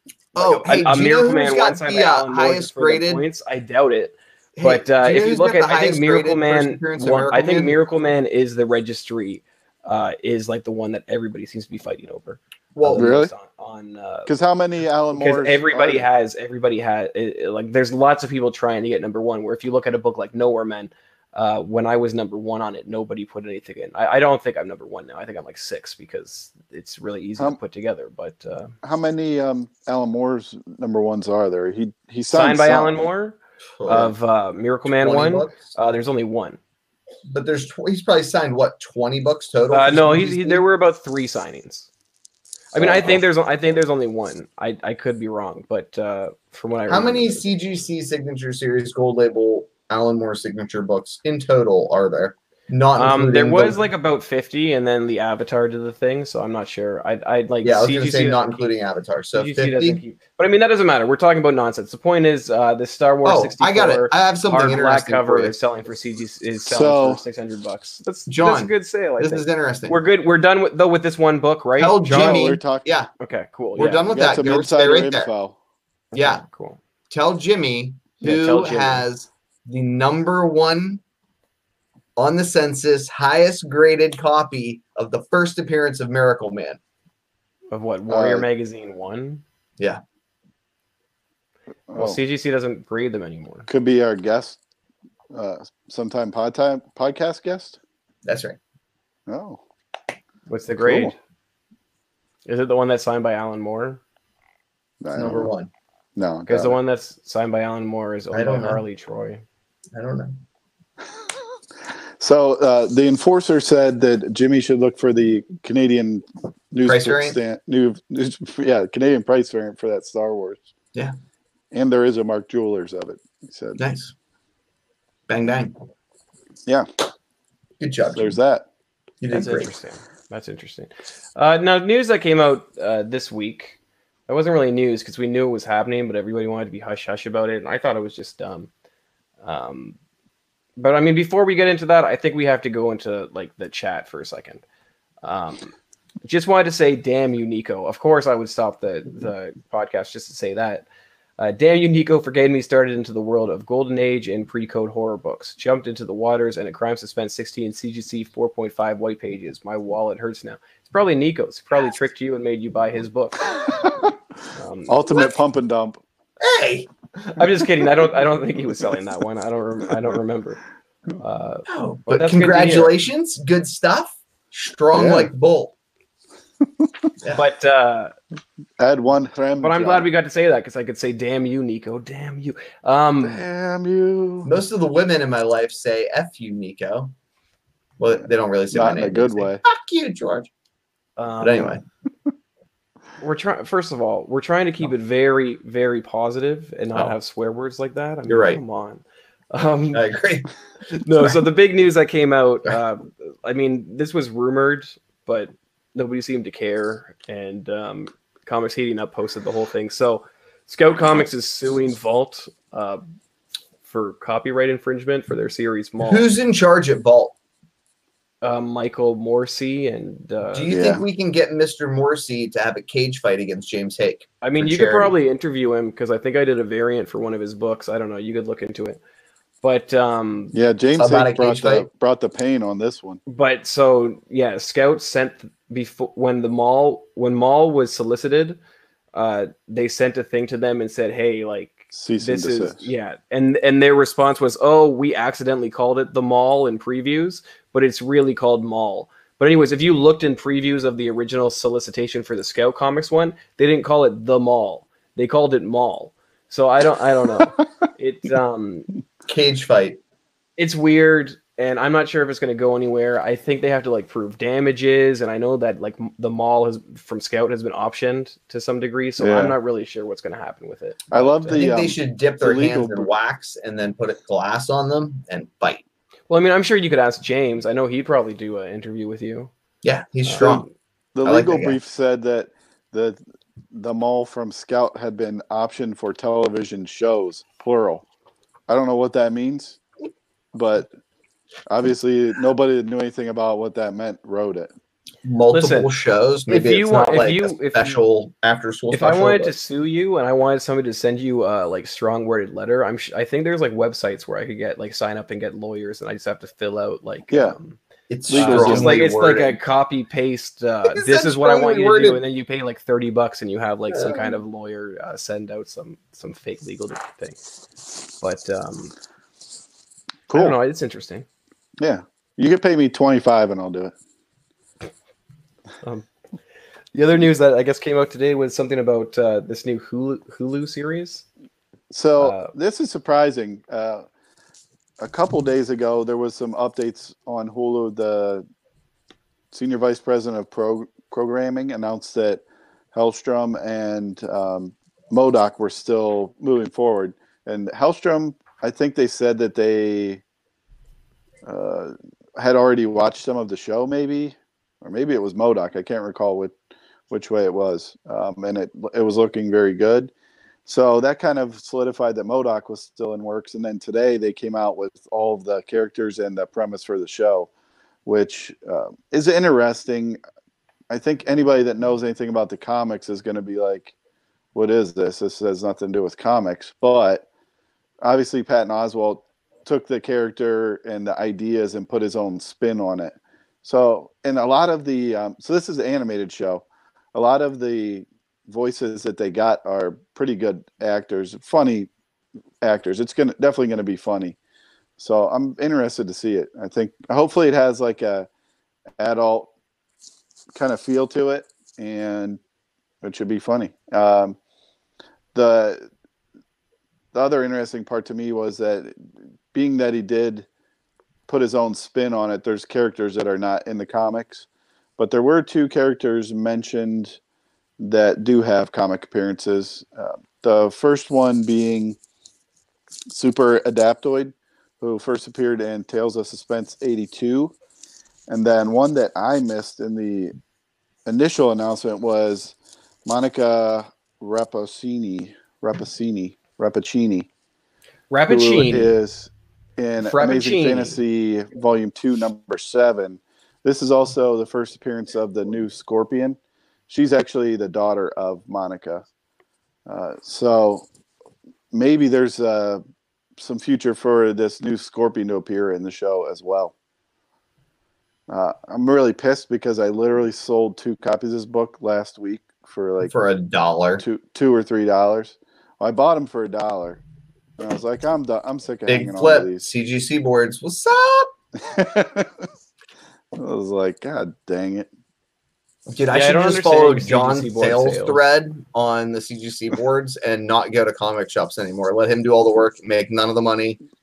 Oh, Like, hey, a, a do you know Miracle who's Man got one signed the uh, Alan Moore just highest for graded? points? I doubt it. Hey, But uh, if you look at, I think highest Miracle graded Man, appearance of one, I think Man? Miracle Man is the registry, uh, is like the one that everybody seems to be fighting over. Well, uh, Really? On, on uh, Because how many Alan because everybody are- has everybody has it, it- like there's lots of people trying to get number one where if you look at a book like nowhere men uh, when i was number one on it nobody put anything in I, I don't think i'm number one now i think i'm like six because it's really easy Um, to put together but uh, how many um, Alan Moore's number ones are there? He he signed by some. alan moore of uh, miracle man one uh, there's only one but there's tw- he's probably signed what 20 books total. uh, no CGC? he's, he, there were about three signings i mean i Oh. think there's i think there's only one i, I could be wrong but uh, from what i How many CGC signature series gold label Alan Moore signature books in total are there? Not Um, there was the- like about fifty, and then the Avatar did the thing, so I'm not sure. I I like yeah, I was gonna say not doesn't including Avatar. So keep, CGC doesn't 50. keep, but I mean that doesn't matter. We're talking about nonsense. The point is, uh, the Star Wars Oh, 64 I got it. I have something hard black interesting cover for is selling for CG is selling So- for six hundred bucks. That's John. that's a good sale. I This think. is interesting. We're good. We're done with though with this one book, right? Tell John? Jimmy- we're talking. yeah, Okay, cool. we're yeah. done with we that. some Go stay insider right there. info. Okay, Yeah. cool. Tell Jimmy Yeah, who tell Jimmy. has the number one on the census highest graded copy of the first appearance of Miracle Man. Of what Warrior Uh, Magazine one? Yeah. Well, Oh, CGC doesn't grade them anymore. could be our guest, uh, sometime pod time podcast guest. That's right. Oh, What's the grade? Cool. Is it the one that's signed by Alan Moore? I don't Number know. one. No, Because the one that's signed by Alan Moore is I owned by don't know. Harley Troy. I don't know. So uh, the enforcer said that Jimmy should look for the Canadian news Price variant? stand, new, news, yeah, Canadian price variant for that Star Wars. Yeah. and there is a Mark Jewelers of it. He said, Nice. Bang bang. Yeah. Good job. "There's that." You did That's great. interesting. That's interesting. Uh, now, news that came out uh, this week. That wasn't really news because we knew it was happening, but everybody wanted to be hush hush about it, and I thought it was just dumb. Um, but I mean, before we get into that, I think we have to go into like the chat for a second. Um, just wanted to say, damn you, Nico. Of course, I would stop the the podcast just to say that. Uh, damn you, Nico, for getting me started into the world of Golden Age and pre-code horror books. Jumped into the waters and a crime suspense 16 CGC 4.5 white pages. My wallet hurts now. It's probably Nico's. Probably tricked you and made you buy his book. Um, Ultimate pump and dump. Hey. I'm just kidding. I don't. I don't think he was selling that one. I don't. Rem- I don't remember. Uh, No, Well, but that's good congratulations. Good stuff. Strong Yeah. like bull. but uh, Add one. Rem but I'm job. glad we got to say that because I could say, "Damn you, Nico! Damn you!" Um, Damn you! Most of the women in my life say "f you, Nico." Well, they don't really say Not my in a good They say, way. Fuck you, George. um, But anyway, we're trying. First of all, we're trying to keep it very, very positive and not Oh. have swear words like that. I mean, You're right. Come on. Um, I agree. no, so the big news that came out. Uh, I mean, this was rumored, but nobody seemed to care. And um, Comics Heating Up posted the whole thing. So Scout Comics is suing Vault uh, for copyright infringement for their series Mall. Who's in charge at Vault? Uh, Michael Moreci and uh, Do you Yeah. think we can get Mr. Moreci to have a cage fight against James Haick? I mean, for you could probably interview him because I think I did a variant for one of his books. I don't know. You could look into it. But um, Yeah, James Haick brought the fight? brought the pain on this one. but so yeah, Scout sent before when the mall when mall was solicited, uh, they sent a thing to them and said, "Hey, like Cease this and is yeah," and and their response was, "Oh, we accidentally called it the mall in previews, but it's really called mall." But anyways, if you looked in previews of the original solicitation for the Scout Comics one, they didn't call it the mall; they called it mall. So I don't I don't know. it's um Cage fight. it's weird. And I'm not sure if it's going to go anywhere. I think they have to like prove damages, and I know that like the mall has from Scout has been optioned to some degree, so Yeah. I'm not really sure what's going to happen with it. I love the. I think the. they Um, should dip their legal hands in wax and then put it glass on them and bite. Well, I mean, I'm sure you could ask James. I know he'd probably do an interview with you. Yeah, he's Uh, strong. the I like legal that guy. brief said that the the mall from Scout had been optioned for television shows, plural. I don't know what that means, but obviously nobody knew anything about what that meant wrote it. Multiple Listen, shows. Maybe you it's want- not if like you- a if special after school. if I wanted but- to sue you and I wanted somebody to send you uh like strong worded letter, I'm sh- I think there's like websites where I could get like sign up and get lawyers, and I just have to fill out like Yeah. um, it's uh, just like it's like a copy paste. Uh, Is this that is what I want you to do, and then you pay like thirty bucks, and you have like some kind of lawyer uh, send out some some fake legal thing. But um, I don't know. It's interesting. Yeah. You could pay me 25 and I'll do it. The other news that I guess came out today was something about uh, this new Hulu, Hulu series. So Uh, this is surprising. Uh, a couple days ago, there was some updates on Hulu. The senior vice president of pro- programming announced that Helstrom and um, MODOK were still moving forward. And Helstrom, I think they said that they uh, had already watched some of the show, maybe, or maybe it was MODOK. I can't recall which which way it was, um, and it it was looking very good. So that kind of solidified that MODOK was still in works. And then today they came out with all of the characters and the premise for the show, which uh, is interesting. I think anybody that knows anything about the comics is going to be like, what is this? This has nothing to do with comics. But obviously, Patton Oswalt took the character and the ideas and put his own spin on it. So, and a lot of the, um, so this is an animated show. A lot of the voices that they got are pretty good actors, funny actors. It's gonna definitely gonna be funny. So I'm interested to see it. I think hopefully it has like a adult kind of feel to it, and it should be funny. Um, the the other interesting part to me was that being that he did put his own spin on it, there's characters that are not in the comics, but there were two characters mentioned that do have comic appearances. Uh, the first one being Super Adaptoid, who first appeared in Tales of Suspense 82. And then one that I missed in the initial announcement was Monica Rappaccini, Rappaccini, Rappaccini, who Rappaccini. is in Amazing Fantasy Volume 2, Number 7. This is also the first appearance of the new Scorpion. She's actually the daughter of Monica. Uh, so maybe there's uh, some future for this new Scorpion to appear in the show as well. Uh, I'm really pissed because I literally sold two copies of this book last week for like for a dollar. two two or three dollars. I bought them for a dollar, and I was like, I'm done. I'm sick of Big hanging flip. to these. CGC boards. What's up? I was like, God dang it! Dude, I Yeah, I should don't just understand follow your John's sales sales. thread on the CGC boards and not go to comic shops anymore. Let him do all the work, make none of the money,